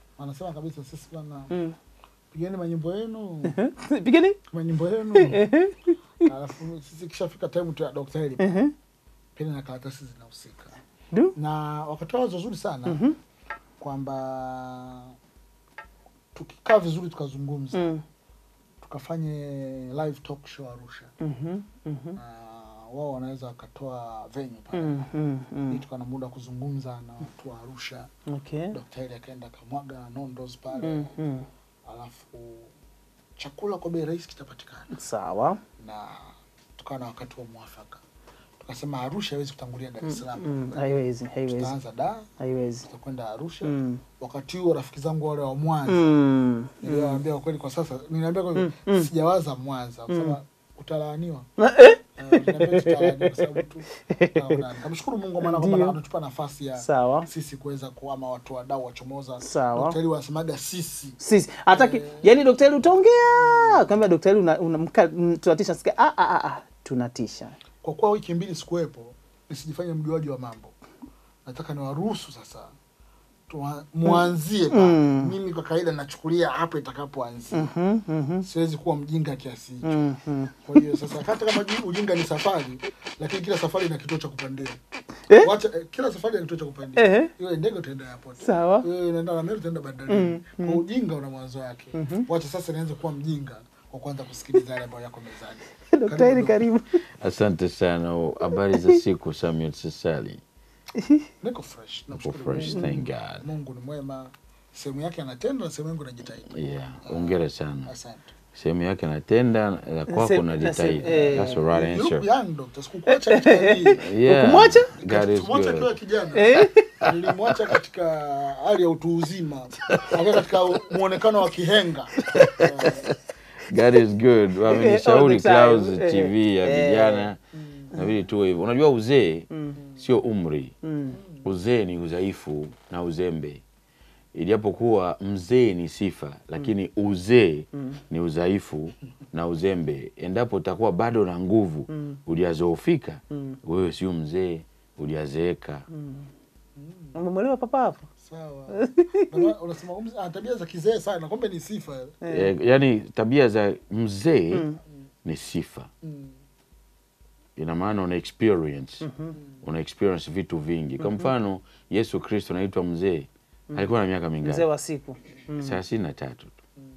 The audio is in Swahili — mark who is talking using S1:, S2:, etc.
S1: Wanasema kabisa sisi bwana
S2: Mm.
S1: pigeni manyimbo yenu,
S2: Pigeni.
S1: manyimbo yenu. Alafu sisi kishafika time tu ya Dr. Eli.
S2: Mhm.
S1: Pena na karatasi zinahusika.
S2: Du.
S1: Na wakatoa wazo zuri sana
S2: Mm -hmm.
S1: kwamba tukikaa vizuri tukazungumza
S2: Mm.
S1: tukafanye live talk show Arusha
S2: Mhm. Mm Mhm.
S1: na wao wanaweza wakatoa venue pale
S2: Mm. Mm. Mm.
S1: tukawa na muda wa kuzungumza na watu wa Arusha.
S2: Okay.
S1: Dr. Eli akaenda kamwaga nondos pale
S2: Mm. Mm.
S1: alafu chakula kwa bei rahisi kitapatikana
S2: Sawa.
S1: na tukawa na wakati wa mwafaka tukasema Arusha haiwezi kutangulia Dar es Salaam
S2: Mm. mm, Haiwezi, haiwezi.
S1: tutaanza da
S2: Haiwezi.
S1: tutakwenda Arusha
S2: Mm.
S1: wakati huo rafiki zangu wale wa Mwanza
S2: Mm.
S1: niliwaambia kwa kweli kwa sasa niliambia kwa
S2: Mm, mm.
S1: sijawaza Mwanza kusema utalaaniwa
S2: Eh?
S1: Eh. Namshukuru Mungu maana kwamba anatupa nafasi ya
S2: Sawa.
S1: sisi kuweza kuama watu wadau wachomoza
S2: Sawa.
S1: daktari wasemaga sisi
S2: Sisi hataki yani daktari utaongea. Kaambia daktari una, una tunatisha sikia. Ah ah ah, ah. Tunatisha.
S1: kwa kuwa wiki mbili sikuwepo nisijifanye mjuaji wa mambo nataka niwaruhusu sasa mwanzie.
S2: Mm.
S1: mimi kwa kawaida nachukulia hapo itakapoanzia
S2: mm -hmm.
S1: siwezi kuwa mjinga kiasi hicho
S2: mm -hmm.
S1: kwa hiyo sasa hata kama ujinga ni safari lakini kila safari ina kituo cha kupandia
S2: Eh?
S1: Wacha, eh, kila safari ina kituo cha kupandia
S2: Eh.
S1: iwe ndege utaenda airport
S2: Sawa.
S1: iwe unaenda na meli utaenda bandarini mm -hmm. kwa ujinga una mwanzo wake
S2: mm -hmm.
S1: wacha sasa nianze kuwa mjinga kwa kwanza kusikiliza yale ambayo yako mezani
S2: Daktari karibu.
S3: Asante sana. Habari za siku, Samuel Sisali.
S1: niko fresh
S3: fresh,
S1: Mungu.
S3: thank God.
S1: Mungu ni mwema sehemu yake anatenda na sehemu yangu najitahidi
S3: Yeah, hongera sana.
S1: asante
S3: Sehemu yake anatenda la kwako
S2: Se-
S3: najitahidi.
S2: na se- eh,
S3: That's the right answer.
S1: Sikukuacha.
S3: God is
S1: kijana
S2: Eh?
S1: nilimwacha katika hali ya utu uzima katika muonekano wa kihenga
S3: God is good. Wamenishauri. Clouds
S2: Eh,
S3: TV ya
S2: eh.
S3: vijana. Nabidi tuwe hivyo. Unajua uzee
S2: Mm.
S3: Sio umri.
S2: Mm.
S3: Uzee ni udhaifu na uzembe. Ijapokuwa mzee ni sifa, lakini uzee mm. ni udhaifu na uzembe. Endapo utakuwa bado na nguvu, mm. ujazoofika mm. wewe sio mzee, ujazeeka
S2: Umemwelewa papa hapo?
S1: sawa unasema ah, tabia za kizee sana kumbe ni sifa
S3: Eh, yaani tabia za mzee mm. ni sifa.
S1: Mm.
S3: Ina maana una experience mm -hmm. una experience vitu vingi. Kwa mfano Yesu Kristo anaitwa mzee, mm -hmm. alikuwa na miaka
S2: Mzee wa siku.
S3: thelathini na tatu tu.